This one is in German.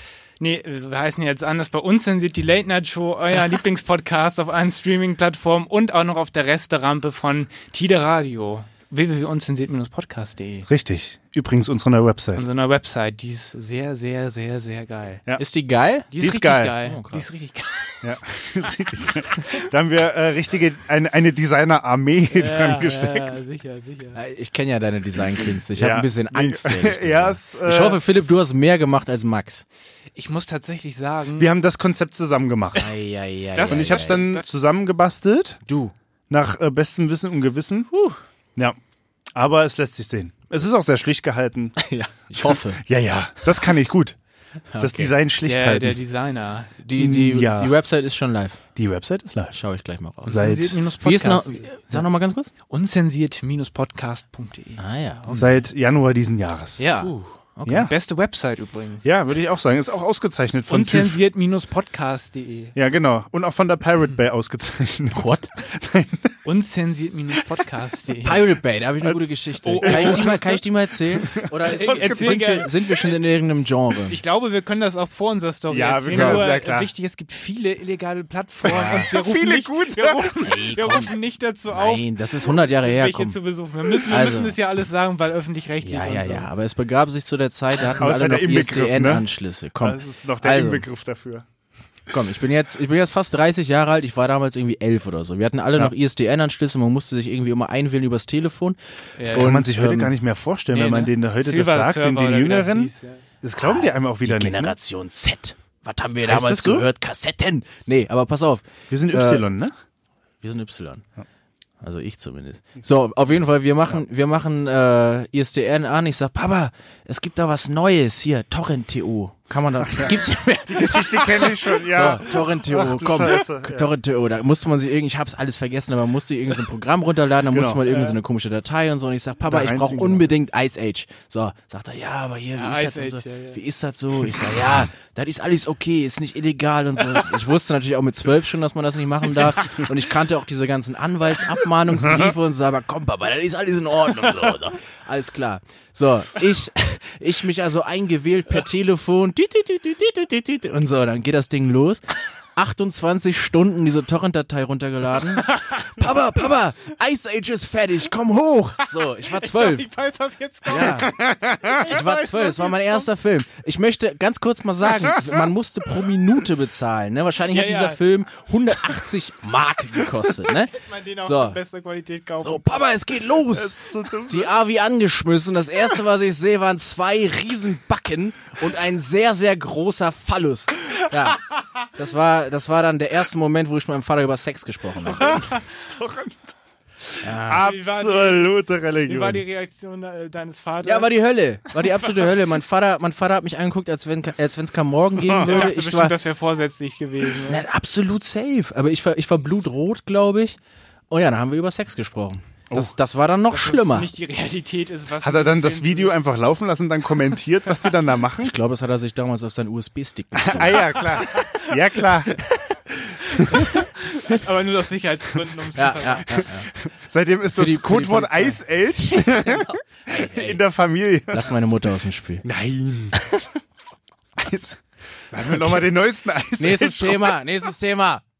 Nee, äh, wir heißen jetzt anders. Bei uns sind die Late Night Show, euer Lieblingspodcast auf allen Streaming-Plattformen und auch noch auf der Resterampe von Tide Radio. www.unzensiert-podcast.de. Richtig. Übrigens unsere neue Website. Unsere neue Website, die ist sehr, sehr, sehr, sehr geil. Ja. Ist die geil? Die ist, Die ist richtig geil. geil. Oh, krass. die ist richtig geil. Ja, ist richtig. da haben wir äh, richtige, ein, eine Designer-Armee dran gesteckt. Ja, ja, sicher, sicher. Äh, Ich kenne ja deine Designkünste. Ich Ja, habe ein bisschen Angst. ehrlich gesagt. Ja, es, äh, Ich hoffe, Philipp, du hast mehr gemacht als Max. Ich muss tatsächlich sagen, wir haben das Konzept zusammen gemacht. Eieiei. Das- Und ich habe es dann zusammengebastelt, Du. nach äh, bestem Wissen und Gewissen. Ja, aber es lässt sich sehen. Es ist auch sehr schlicht gehalten. Ja, ich hoffe. Ja, ja, das kann ich gut. Das Okay. Design schlicht der, halten. der Designer. Die, die, Mm, Ja. die Website ist schon live. die Website ist live. Schaue ich gleich mal raus. Seit, Wie ist noch, Unzensiert-podcast. sag noch mal ganz kurz. Unzensiert-podcast.de. Ah ja. okay. seit Januar diesen Jahres. Ja. Puh, okay. Ja, Beste Website übrigens. ja würde ich auch sagen. Ist auch ausgezeichnet von TÜV. Unzensiert-podcast.de. Ja, genau. Und auch von der Pirate Bay ausgezeichnet. What? Unzensiert-podcast.de. Hm. Pirate Bay, da habe ich eine gute Geschichte. Oh, Kann, ich die mal, kann ich die mal erzählen? Oder ist, Ey, erzähl sind, gerne. wir, sind wir schon in irgendeinem Genre? Ich glaube, wir können das auch vor unserer Story Ja, wir erzählen. können- Nur ja, klar. wichtig, es gibt viele illegale Plattformen und wir rufen Viele nicht, gute. Wir rufen, Ey, wir komm. rufen nicht dazu auf, Nein, das ist 100 Jahre her. welche Komm. zu besuchen. Wir müssen, wir Also. müssen das ja alles sagen, weil öffentlich-rechtlich Ja, ja, und so. ja. Aber es begab sich zu der Zeit, da hatten Aber es wir alle hat noch der Inbegriff, ne? ISDN-Anschlüsse. Komm. Das ist noch der Genau. also, Inbegriff dafür. Komm, ich bin jetzt, ich bin jetzt fast 30 Jahre alt, ich war damals irgendwie elf oder so. Wir hatten alle noch ISDN-Anschlüsse, man musste sich irgendwie immer einwählen übers Telefon. Das Kann man sich heute gar nicht mehr vorstellen, Nee, wenn man ne? denen heute Silver das sagt, den, Server den oder wie das Jüngeren. Das, hieß, ja. glauben die einem auch wieder die nicht. Ne? Generation Z. Was haben wir Heißt damals das so? gehört? Kassetten. Nee, aber pass auf. Wir sind Y, ne? Wir sind Y. Also ich zumindest. So, auf jeden Fall, wir machen, wir machen äh, ISDN an. Ich sag, Papa, es gibt da was Neues hier, Torrent.to. Kann man da, gibt's nicht mehr. Geschichte kenne ich schon, ja. So, Torrent.to, Ach du komm. Scheiße, ja. Torrent.to, da musste man sich irgendwie, ich hab's alles vergessen, aber man musste irgend so ein Programm runterladen, da musste Genau. man irgendwie so eine komische Datei und so. Und ich sag, Papa, Da ich brauche reinziehen, genau. unbedingt Ice Age. So, sagt er, ja, aber hier, wie Ja, ist Ice das denn Age, so? ja, ja. Wie ist das so? Ich sag, ja, das ist alles okay, ist nicht illegal und so. Ich wusste natürlich auch mit zwölf schon, dass man das nicht machen darf. Und ich kannte auch diese ganzen Anwaltsabmahnungsbriefe und so, aber komm, Papa, das ist alles in Ordnung. So, so. Alles klar. So, ich, ich mich also eingewählt per Telefon tüt, tüt, tüt, tüt, tüt, tüt, tüt, und so, dann geht das Ding los. 28 Stunden diese Torrent-Datei runtergeladen. Papa, Papa, Ice Age ist fertig, komm hoch. So, ich war zwölf. Ich weiß, was jetzt kommt. Ja. Ich war zwölf, es war mein erster Film. Ich möchte ganz kurz mal sagen, man musste pro Minute bezahlen. Ne? Wahrscheinlich Ja, hat dieser ja. Film 180 Mark gekostet. Ne? Man den auch So. in bester Qualität kaufen. So, Papa, es geht los. Die AVI angeschmissen. Das erste, was ich sehe, waren zwei Riesenbacken und ein sehr, sehr großer Phallus. Ja. Das war, das war dann der erste Moment, wo ich mit meinem Vater über Sex gesprochen habe. Absolute Wie war Religion. die Reaktion äh, deines Vaters? Ja, war die Hölle. War die absolute Hölle. Mein Vater, mein Vater hat mich angeguckt, als wenn, als wenn's kein Morgen geben ich würde. dachte Ich bestimmt, war, das wäre vorsätzlich gewesen. Nein, absolut safe. Aber ich war, ich war blutrot, glaube ich. Und ja, dann haben wir über Sex gesprochen. Das, das war dann noch Dass schlimmer. es Oh. nicht die Realität ist, was Hat er dann das Video einfach laufen lassen und dann kommentiert, was die dann da machen? ich glaube, das hat er sich damals auf seinen USB-Stick gezogen. Ah ja, klar. Ja, klar. aber nur aus Sicherheitsgründen, um es ja, zu ja, verraten. ja. Seitdem ist das die- für die Codewort Polizei. Ice Age in der Familie. Lass meine Mutter aus dem Spiel. Nein. Eis. Lass mir nochmal den neuesten Eis. Nächstes Age- Thema, nächstes Thema.